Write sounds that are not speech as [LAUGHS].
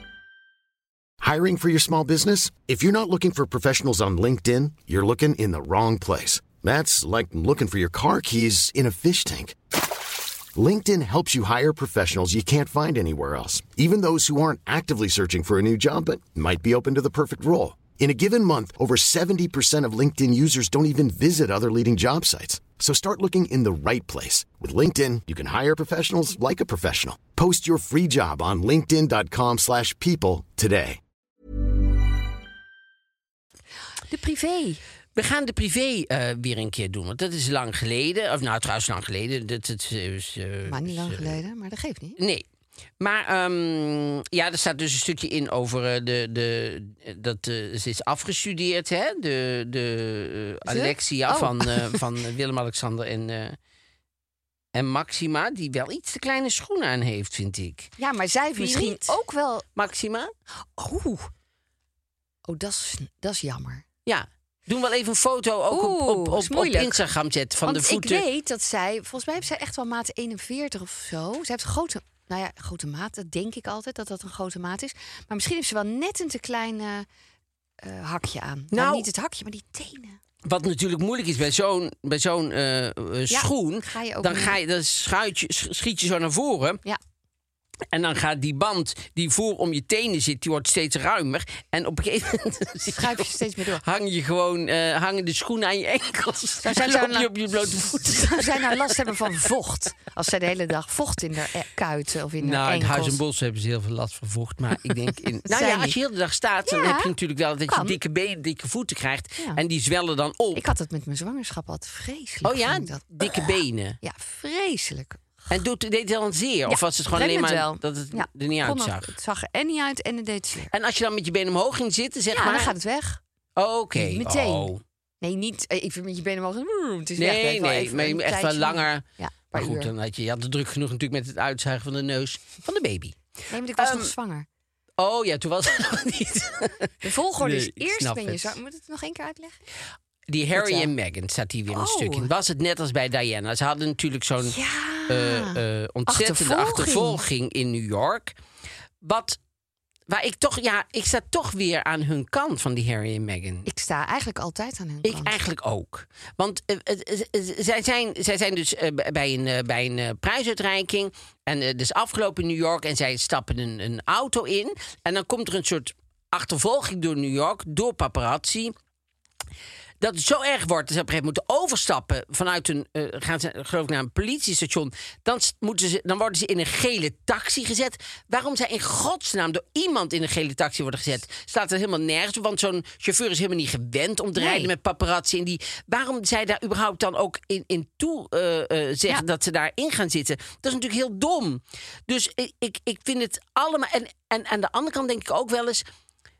Hiring for your small business? If you're not looking for professionals on LinkedIn, you're looking in the wrong place. That's like looking for your car keys in a fish tank. LinkedIn helps you hire professionals you can't find anywhere else, even those who aren't actively searching for a new job but might be open to the perfect role. In a given month, over 70% of LinkedIn users don't even visit other leading job sites. So start looking in the right place. With LinkedIn, you can hire professionals like a professional. Post your free job on linkedin.com/people slash people today. De privé. We gaan de privé eh, weer een keer doen, want dat is lang geleden. Of nou, trouwens lang geleden. Dat, dat is, eh, Maar niet lang is, eh, geleden, maar dat geeft niet. Nee. Maar ehm, ja, er staat dus een stukje in over eh, de, de, dat eh, ze is afgestudeerd, hè? De, de eh, Ze? Alexia Oh. van, [LAUGHS] eh, van Willem-Alexander en, eh, en Maxima, die wel iets te kleine schoenen aan heeft, vind ik. Ja, maar zij heeft Wie misschien niet? ook wel... Maxima? Oh, oh dat, is, dat is jammer. Ja. Doen wel even een foto ook op, Oeh, op, is op, op moeilijk. Instagram zetten van Want de voeten. ik weet dat zij... Volgens mij heeft zij echt wel maat 41 of zo. Ze heeft grote... Nou ja, grote maat, dat denk ik altijd, dat dat een grote maat is. Maar misschien heeft ze wel net een te klein eh, hakje aan. Nou, Nou. niet het hakje, maar die tenen. Wat natuurlijk moeilijk is bij zo'n bij zo'n eh, eh, schoen, ga je ook dan, niet- ga je, dan schuit je, sch- schiet je zo naar voren. Ja. En dan gaat die band die voor om je tenen zit, die wordt steeds ruimer. En op een gegeven moment [LAUGHS] zit Schuif je steeds meer door. hang je gewoon, eh, hangen de schoenen aan je enkels. Zou Dan zij loop nou- je [LAUGHS] op je [LAUGHS] blote voeten. Zou zij nou last hebben van vocht? Als zij de hele dag vocht in haar eh, kuiten of in haar Nou, in enkels. Huis en Bos hebben ze heel veel last van vocht. Maar ik denk... [LAUGHS] In, nou Zij ja, als niet. je heel de dag staat, dan Ja, heb je natuurlijk wel... dat kan. je dikke benen, dikke voeten krijgt. Ja. En die zwellen dan op. Ik had het met mijn zwangerschap altijd vreselijk. oh ja, vond ik dat. dikke benen. Ja, vreselijk. En doet, deed het dan zeer? Ja, of was het gewoon alleen remmend maar wel. dat het Ja, er niet kon nog- uitzag? Het zag er en niet uit en het deed zeer. En als je dan met je benen omhoog ging zitten, zeg Ja, maar... dan gaat het weg. Oh, Oké. Meteen. Oh. Nee, niet eh, even met je benen omhoog. mm, Het is Nee, weg. Het heeft wel nee, even maar je een moet echt wel tijdje langer. nog- Ja, Maar goed, dan. dan had je, je had het druk genoeg natuurlijk met het uitzuigen van de neus van de baby. Nee, want ik was Ehm, nog zwanger. Oh ja, toen was het [LAUGHS] nog niet. De volgorde nee, is ik eerst snap ben je het. zwanger. Moet ik het nog één keer uitleggen? Die Harry Vertel. en Meghan staat hier weer een Oh. stuk in. Was het net als bij Diana? Ze hadden natuurlijk zo'n Ja. eh, eh, ontzettende Achtervolging. achtervolging. in New York. Wat, waar ik toch, ja, ik sta toch weer aan hun kant van die Harry en Meghan. Ik sta eigenlijk altijd aan hun Ik kant. eigenlijk ook. Want eh, het- het- het- zij, zijn, zij zijn dus eh, b- bij een, eh, bij een eh, prijsuitreiking. En eh, dus afgelopen in New York. En zij stappen een, een auto in. En dan komt er een soort achtervolging door New York. Door paparazzi. Dat het zo erg wordt dat ze op een gegeven moment moeten overstappen. Vanuit een, eh, gaan ze geloof ik naar een politiestation. Dan, s- moeten ze, dan worden ze in een gele taxi gezet. Waarom zij in godsnaam door iemand in een gele taxi worden gezet... staat er helemaal nergens op. Want zo'n chauffeur is helemaal niet gewend om te Nee. rijden met paparazzi. En die, waarom zij daar überhaupt dan ook in, in toe eh, eh, zeggen dat ze daarin gaan zitten... dat is natuurlijk heel dom. Dus ik, ik, ik vind het allemaal... En, en aan de andere kant denk ik ook wel eens